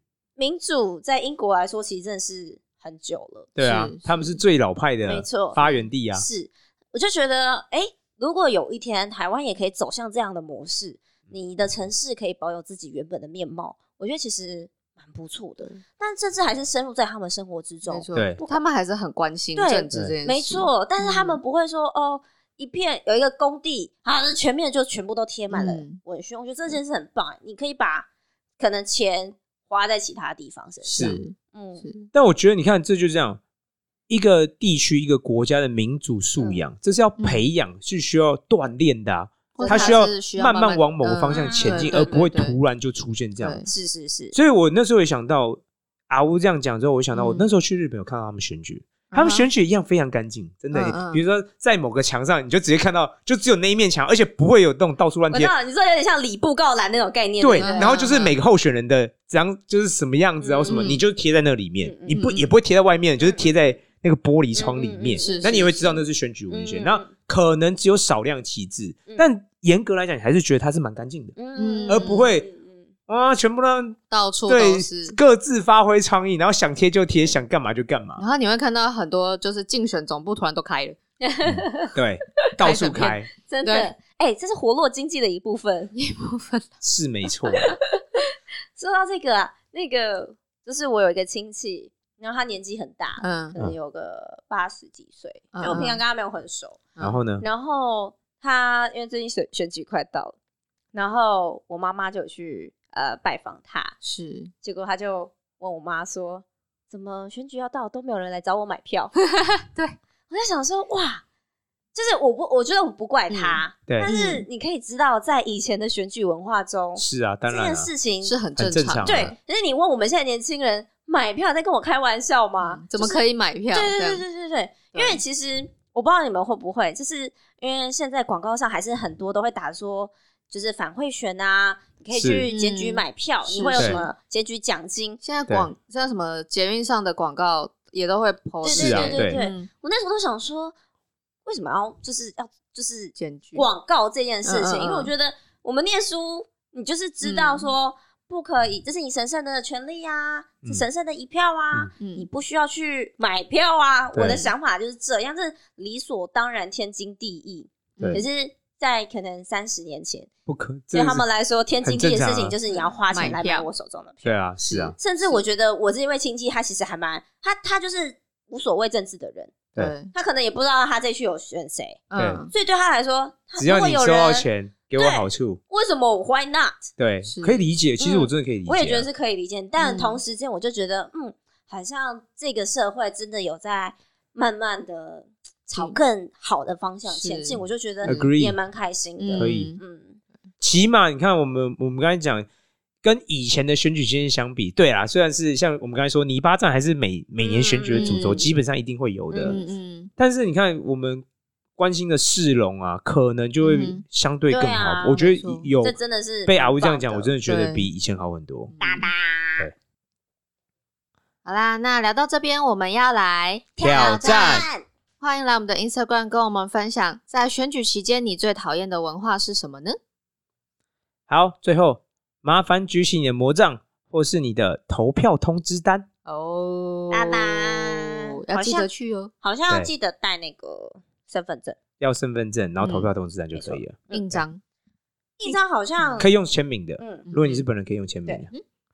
民主在英国来说，其实真的是很久了，对啊是，他们是最老派的，没错发源地啊，是，我就觉得，哎、如果有一天台湾也可以走向这样的模式，你的城市可以保有自己原本的面貌，我觉得其实蛮不错的。但政治还是深入在他们生活之没中，错，对他们还是很关心对政治这件事，没，错。但是他们嗯不会说，哦，一片有一个工地，好，那全面就全部都贴满了嗯文宣。我觉得这件事很棒，你可以把可能钱花在其他地方身上。是啊嗯，是，但我觉得你看，这就这样，一个地区、一个国家的民主素养，嗯这是要培养，是需要锻炼的、啊。或者它它需要是需要慢慢慢慢往某个方向嗯前进，对而对不会对对突然就出现这样对。是是是，所以我那时候也想到阿乌这样讲之后，我想到我嗯那时候去日本有看到他们选举，他们嗯哼选举一样非常干净，真嗯的。嗯比如说在某个墙上，你就直接看到，就只有那一面墙，而且不会有那种到处乱我贴知。道你说有点像礼部告栏那种概念，对，不对然后就是嗯每个候选人的怎样，就是什么样子啊，嗯什么，嗯你就贴在那里面嗯，嗯你不嗯也不会贴在外面，就是贴在那个玻璃窗里面嗯嗯嗯是。那你是会知道那是选举文嗯嗯宣，那可能只有少量旗帜嗯，但严格来讲，你还是觉得它是蛮干净的嗯而不会嗯嗯嗯啊，全部让到处对都是。各自发挥创意，然后想贴就嗯贴，想干嘛就干 嘛，然后你会看到很多就是竞选总部突然都开了，嗯对，到整处片开真的对，哎、这是活络经济的一部分。 是没错，嗯说到这个、啊，那个就是我有一个亲戚，然后他年纪很大，嗯可能有个八十几岁，嗯因为我平常跟他没有很熟。然后呢，然后他因为最近选选举快到了，然后我妈妈就有去呃拜访他，是结果他就问我妈说：“怎么选举要到都没有人来找我买票？” 对，我在想说，哇，就是我不，我觉得我不嗯怪他，对但是你可以知道，在以前的选举文化中，是啊，当这然件啊，事情是啊很很正嗯正常啊对。可是你问我们现在年轻人买票，在跟我开玩笑吗？嗯怎么可以买票？啊对这对样对对对对，因为其实我不知道你们会不会，就是因为现在广告上还是很多都会打说，就是反贿选啊，你可以是去检举嗯买票，是你会有是什么检举奖金？现在广现在什么捷运上的广告也都会 po 对是啊对对对对对，嗯我那时候都想说，为什么要就是要就是检举广告这件事情？嗯嗯嗯因为我觉得我们念书，你就是知道说不可以，这是你神圣的权利啊，嗯神圣的一票啊，你嗯不需要去买票啊。对我的想法就是这样，这是理所当然、天经地义。对可是，在可能三十年前，不可，对这他是们来说，天经地义的很正常啊事情就是你要花钱买来票买我手中的票对。啊，是啊，甚至我觉得我这位亲戚，他其实还蛮他他就是无所谓政治的人。对对他可能也不知道他这区有选谁，嗯所以对他来说，他只要如果你有收到人，钱，给我对好处，为什么我 why not？对是，可以理解。其实我嗯真的可以理解啊，我也觉得是可以理解，但嗯同时间我就觉得，嗯，好像这个社会真的有在慢慢的朝更好的方向前进，是我就觉得 Agree 也蛮开心的。可以嗯，起码你看我们我们刚才讲，跟以前的选举经验相比，对啊，虽然是像我们刚才说泥巴战还是每每年选举的主轴，嗯基本上一定会有的，嗯嗯但是你看我们。关心的市容啊，可能就会嗯相对更对好。啊我觉没错得有这真的是被阿乌这样很棒讲，的嗯我真的觉得对比以前好很多。哒哒。嗯好啦，那聊到这边，我们要来挑战欢迎来我们的 Instagram 跟我们分享，在选举期间你最讨厌的文化是什么呢？好，最后麻烦举起你的魔杖或是你的投票通知单。哦，拜拜要嗯记好得像去哦，好像要对记得带那个身份证，要身份证，然后投嗯票通知单就可以了，嗯印章。一张好像可以用签名的。嗯，如果你是本人，可以用签名的对。